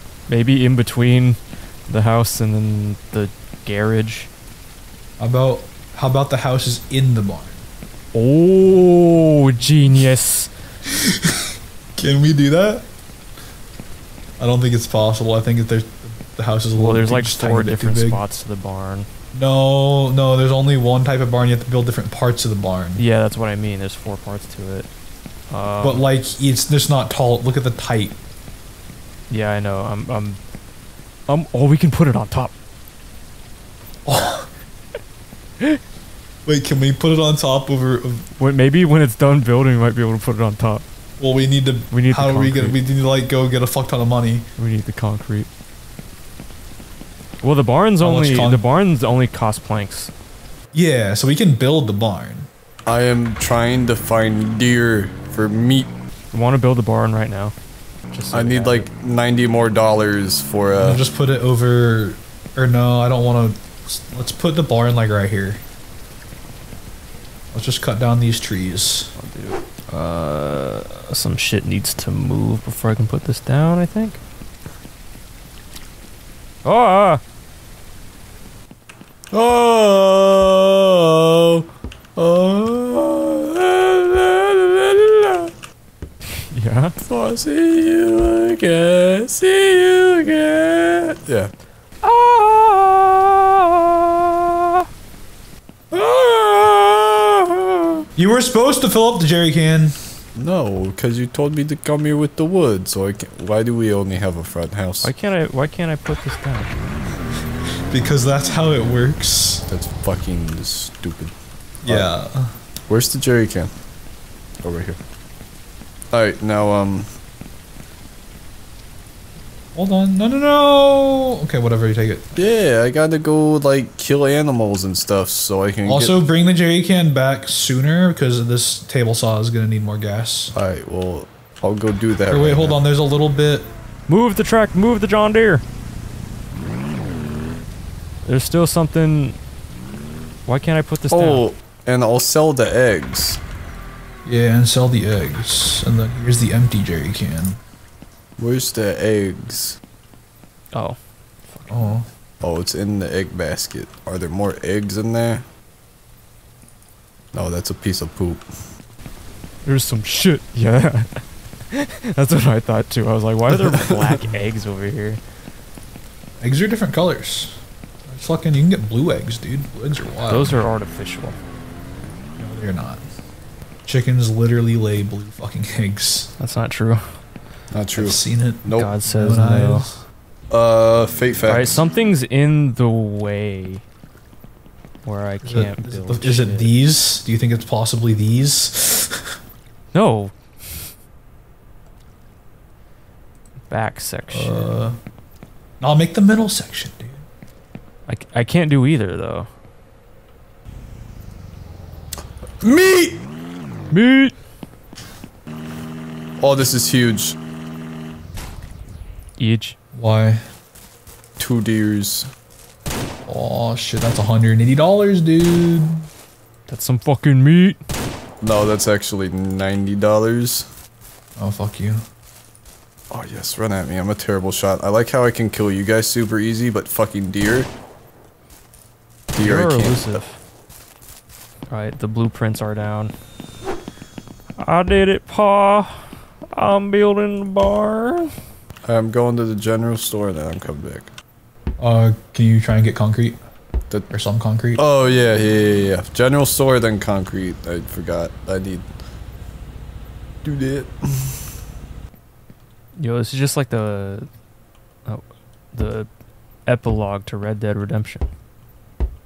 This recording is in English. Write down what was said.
Maybe in between the house and then the garage. How about how about the house is in the barn? Oh, genius. Can we do that? I don't think it's possible. I think if there's the house is a Well, little there's bit- like just a tiny four different spots to the barn. No, no, there's only one type of barn. You have to build different parts of the barn. Yeah, that's what I mean. There's four parts to it. Um, But like it's just not tall. Look at the height. yeah, I know. I'm, I'm, um. Oh, we can put it on top. Wait, can we put it on top over? Of, When, maybe when it's done building, we might be able to put it on top. well, we need to. We need How the do we get? concrete. We need to like go get a fuck ton of money. We need the concrete. Well, the barn's How only the barn's only cost planks. Yeah, so we can build the barn. I am trying to find deer for meat. We want to build a barn right now. Just so I need like it. 90 more dollars for I'll uh just put it over. Or no, I don't want to. Let's put the barn like right here. Let's just cut down these trees. Uh, some shit needs to move before I can put this down. I think. Oh, Oh, oh, yeah. oh, see you again, see you again. Yeah. You were supposed to fill up the jerry can. No, because you told me to come here with the wood, so I can Why do we only have a front house? Why can't I? Why can't I put this down? Because that's how it works. That's fucking stupid. Yeah. Where's the jerry can? Over here. Alright, now, um, Hold on. No, no, no. Okay, whatever. You take it. yeah, I gotta go, like, kill animals and stuff so I can Also, get... bring the jerry can back sooner because this table saw is gonna need more gas. Alright, well, I'll go do that Or wait, right hold now. on. There's a little bit. Move the track. Move the John Deere. There's still something. Why can't I put this down? Oh, and I'll sell the eggs. Yeah, and sell the eggs. And then here's the empty jerry can. Where's the eggs? Oh. Oh. Oh, it's in the egg basket. Are there more eggs in there? No, that's a piece of poop. There's some shit. Yeah. That's what I thought too. I was like, why are there black eggs over here? Eggs are different colors. It's fucking, you can get blue eggs, dude. Blue eggs are wild. Those are artificial. No, they're not. Chickens literally lay blue fucking eggs. That's not true. Not true. I've seen it. Nope. God says Own no. Uh, fate facts. Alright, something's in the way where I can't is it, build. the- is it shit. these? Do you think it's possibly these? No. back section. Uh, I'll make the middle section, dude. I, I can't do either though. Meat! Meat. Oh, this is huge. Each. Why? Two deers. Oh shit, that's $180, dude. That's some fucking meat. No, that's actually $90. Oh, fuck you. Oh yes, run at me. I'm a terrible shot. I like how I can kill you guys super easy, but fucking deer. Deer, You're I can't. elusive. Alright, the blueprints are down. I did it, Pa. I'm building the barn. I'm going to the general store then I'm coming back. Uh, can you try and get concrete? The- or some concrete? Oh yeah, yeah, yeah, yeah. General store, then concrete. I forgot. I need. Do that. Yo, this is just like the oh, the epilogue to Red Dead Redemption.